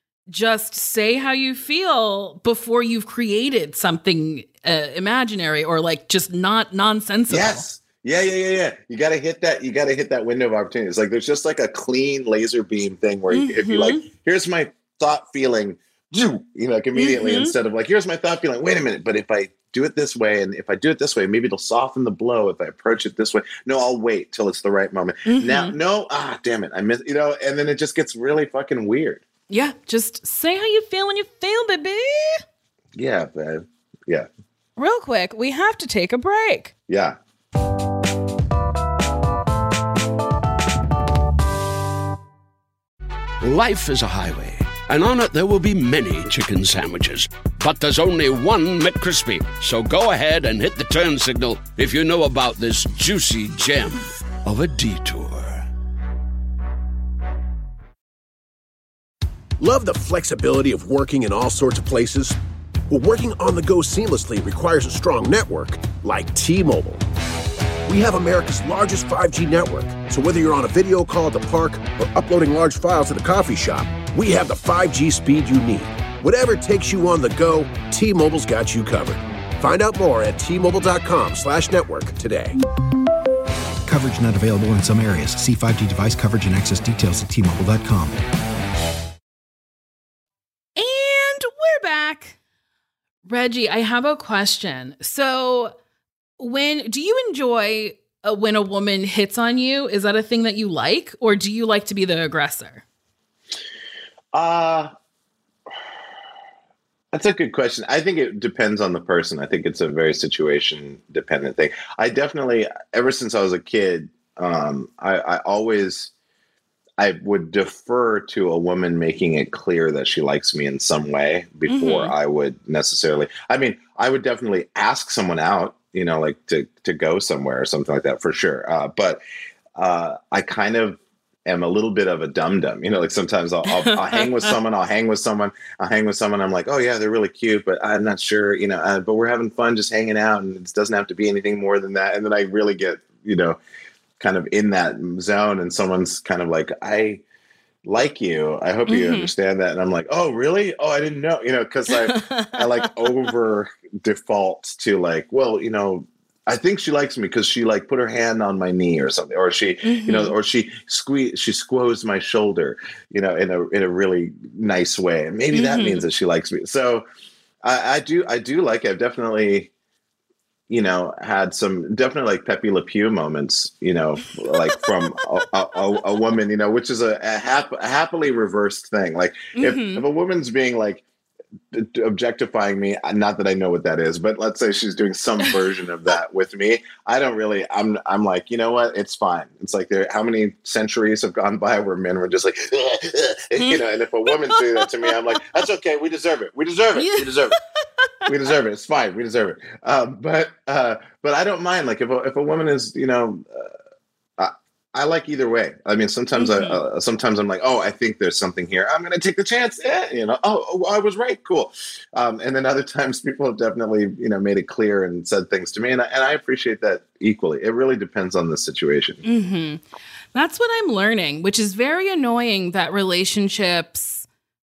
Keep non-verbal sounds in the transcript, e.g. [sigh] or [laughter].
just say how you feel before you've created something uh, imaginary or like just not nonsensical. Yes. Yeah, yeah, yeah, yeah. You got to hit that. You got to hit that window of opportunity. It's like there's just like a clean laser beam thing where you, if you like, here's my thought feeling, you know, like immediately Mhm. instead of like, here's my thought feeling. Wait a minute, but if I do it this way, and if I do it this way, maybe it'll soften the blow. If I approach it this way, no, I'll wait till it's the right moment. Now, Mhm. no, ah, damn it, I miss, you know, and then it just gets really fucking weird. Yeah, just say how you feel when you feel, baby. Yeah, man. Yeah, Real quick, we have to take a break. yeah. Life is a highway, and on it there will be many chicken sandwiches. But there's only one McCrispy. So go ahead and hit the turn signal if you know about this juicy gem of a detour. Love the flexibility of working in all sorts of places? Well, working on the go seamlessly requires a strong network like T Mobile. We have America's largest 5G network, so whether you're on a video call at the park or uploading large files at a coffee shop, we have the 5G speed you need. Whatever takes you on the go, T Mobile's got you covered. Find out more at T-Mobile.com slash network today. Coverage not available in some areas. See 5G device coverage and access details at tmobile.com. Reggie, I have a question. So, when do you enjoy uh, when a woman hits on you? Is that a thing that you like, or do you like to be the aggressor? Uh That's a good question. I think it depends on the person. I think it's a very situation dependent thing. I definitely, ever since I was a kid, um, I, I always, I would defer to a woman making it clear that she likes me in some way before Mhm. I would necessarily. I mean, I would definitely ask someone out, you know, like to to go somewhere or something like that for sure. Uh, but uh, I kind of am a little bit of a dum dum, you know. Like sometimes I'll, I'll, I'll hang with [laughs] someone, I'll hang with someone, I'll hang with someone. I'm like, oh yeah, they're really cute, but I'm not sure, you know. Uh, but we're having fun, just hanging out, and it doesn't have to be anything more than that. And then I really get, you know, kind of in that zone, and someone's kind of like, I like you. I hope you Mhm. understand that. And I'm like, oh really? Oh, I didn't know, you know, because I I like [laughs] over default to like, well, you know, I think she likes me because she like put her hand on my knee or something, or she, you know, or she squeeze she squoze my shoulder, you know, in a in a really nice way, and maybe that Mhm. means that she likes me. So I, I do I do like it. I've definitely. You know, had some definitely like Pepe Le Pew moments. You know, like from a, a, a, woman. You know, which is a, a, hap- happily reversed thing. Like if, Mhm. if a woman's being like objectifying me. Uh, not that i know what that is but let's say she's doing some [laughs] version of that with me. I don't really i'm i'm like you know what? It's fine. It's like there how many centuries have gone by where men were just like [laughs] you know and if a woman's doing that to me i'm like that's okay. We deserve it. We deserve it. We deserve it. We deserve it. It's fine. We deserve it. Um, but uh, but i don't mind. Like if a, if a woman is you know uh, I, like either way. I mean, sometimes I, uh, sometimes I'm like, oh, I think there's something here. I'm going to take the chance. Eh, you know, oh, oh, I was right. Cool. Um, and then other [laughs] times, people have definitely, you know, made it clear and said things to me, and I, and I appreciate that equally. It really depends on the situation. hmm That's what I'm learning, which is very annoying that relationships,